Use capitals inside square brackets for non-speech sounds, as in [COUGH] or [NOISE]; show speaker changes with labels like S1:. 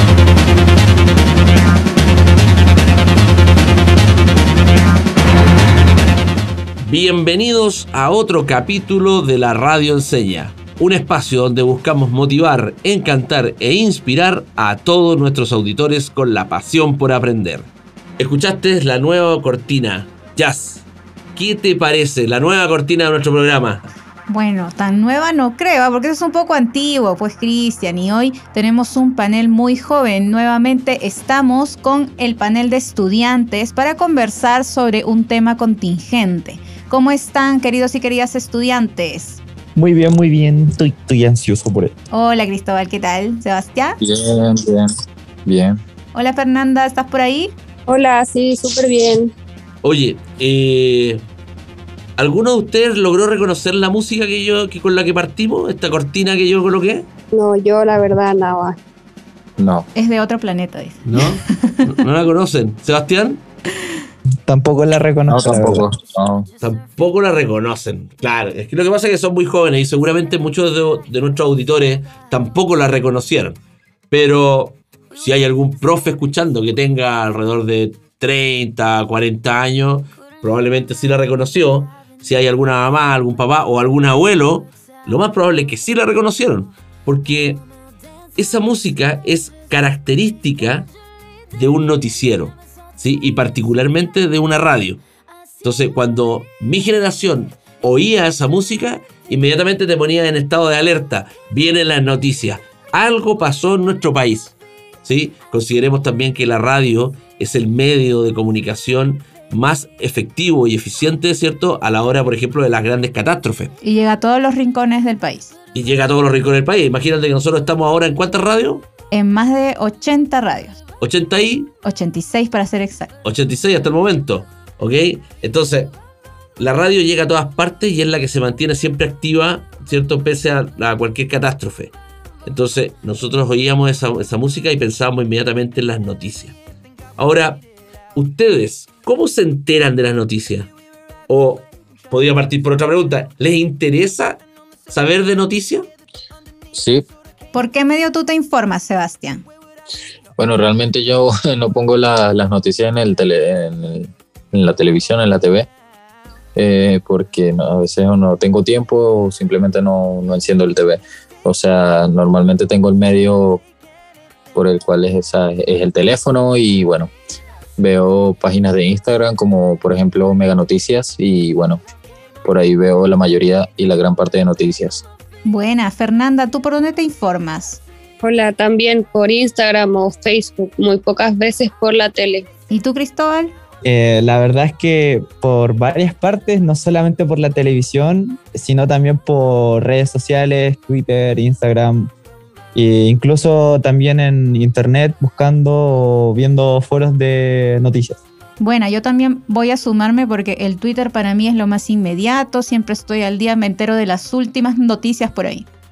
S1: Bienvenidos a otro capítulo de la Radio Enseña, un espacio donde buscamos motivar, encantar e inspirar a todos nuestros auditores con la pasión por aprender. Escuchaste la nueva cortina, Jazz. ¿Qué te parece la nueva cortina de nuestro programa?
S2: Bueno, tan nueva no creo, ¿ah? porque es un poco antiguo, pues Cristian, y hoy tenemos un panel muy joven. Nuevamente estamos con el panel de estudiantes para conversar sobre un tema contingente. ¿Cómo están, queridos y queridas estudiantes?
S3: Muy bien, muy bien. Estoy, estoy ansioso por esto.
S2: Hola, Cristóbal, ¿qué tal? ¿Sebastián?
S4: Bien, bien, bien.
S2: Hola, Fernanda, ¿estás por ahí?
S5: Hola, sí, súper bien.
S1: Oye, eh, ¿alguno de ustedes logró reconocer la música que yo, que con la que partimos? Esta cortina que yo coloqué.
S5: No, yo la verdad nada.
S4: No.
S2: Es de otro planeta, dice.
S1: ¿No? ¿No, no la conocen? ¿Sebastián? [LAUGHS]
S3: Tampoco la
S4: No,
S3: reconozco. la
S4: tampoco. No.
S1: Tampoco la reconocen. Claro, es que lo que pasa es que son muy jóvenes y seguramente muchos de, de nuestros auditores tampoco la reconocieron. Pero si hay algún profe escuchando que tenga alrededor de 30, 40 años, probablemente sí la reconoció. Si hay alguna mamá, algún papá o algún abuelo, lo más probable es que sí la reconocieron. Porque esa música es característica de un noticiero. ¿Sí? Y particularmente de una radio. Entonces, cuando mi generación oía esa música, inmediatamente te ponía en estado de alerta. Vienen las noticias. Algo pasó en nuestro país. ¿sí? Consideremos también que la radio es el medio de comunicación más efectivo y eficiente, ¿cierto? A la hora, por ejemplo, de las grandes catástrofes.
S2: Y llega a todos los rincones del país.
S1: Y llega a todos los rincones del país. Imagínate que nosotros estamos ahora en cuántas radios?
S2: En más de 80 radios.
S1: 80 y
S2: 86 para ser exacto.
S1: 86 hasta el momento. ¿Ok? Entonces, la radio llega a todas partes y es la que se mantiene siempre activa, ¿cierto? Pese a, a cualquier catástrofe. Entonces, nosotros oíamos esa, esa música y pensábamos inmediatamente en las noticias. Ahora, ustedes, ¿cómo se enteran de las noticias? O, podría partir por otra pregunta, ¿les interesa saber de noticias?
S4: Sí.
S2: ¿Por qué medio tú te informas, Sebastián?
S4: Bueno, realmente yo [LAUGHS] no pongo la- las noticias en, el la televisión, en la TV, eh, porque no- a veces no tengo tiempo o simplemente no, no enciendo el TV. O sea, normalmente tengo el medio por el cual es, esa, es el teléfono y bueno, veo páginas de Instagram como por ejemplo Mega Noticias y bueno, por ahí veo la mayoría y la gran parte de noticias.
S2: Buena, Fernanda, ¿tú por dónde te informas?
S5: Hola, también por Instagram o Facebook, muy pocas veces por la tele.
S2: ¿Y tú, Cristóbal?
S3: Eh, la verdad es que por varias partes, no solamente por la televisión, sino también por redes sociales, Twitter, Instagram, e incluso también en internet buscando o viendo foros de noticias.
S2: Bueno, yo también voy a sumarme porque el Twitter para mí es lo más inmediato, siempre estoy al día, me entero de las últimas noticias por ahí.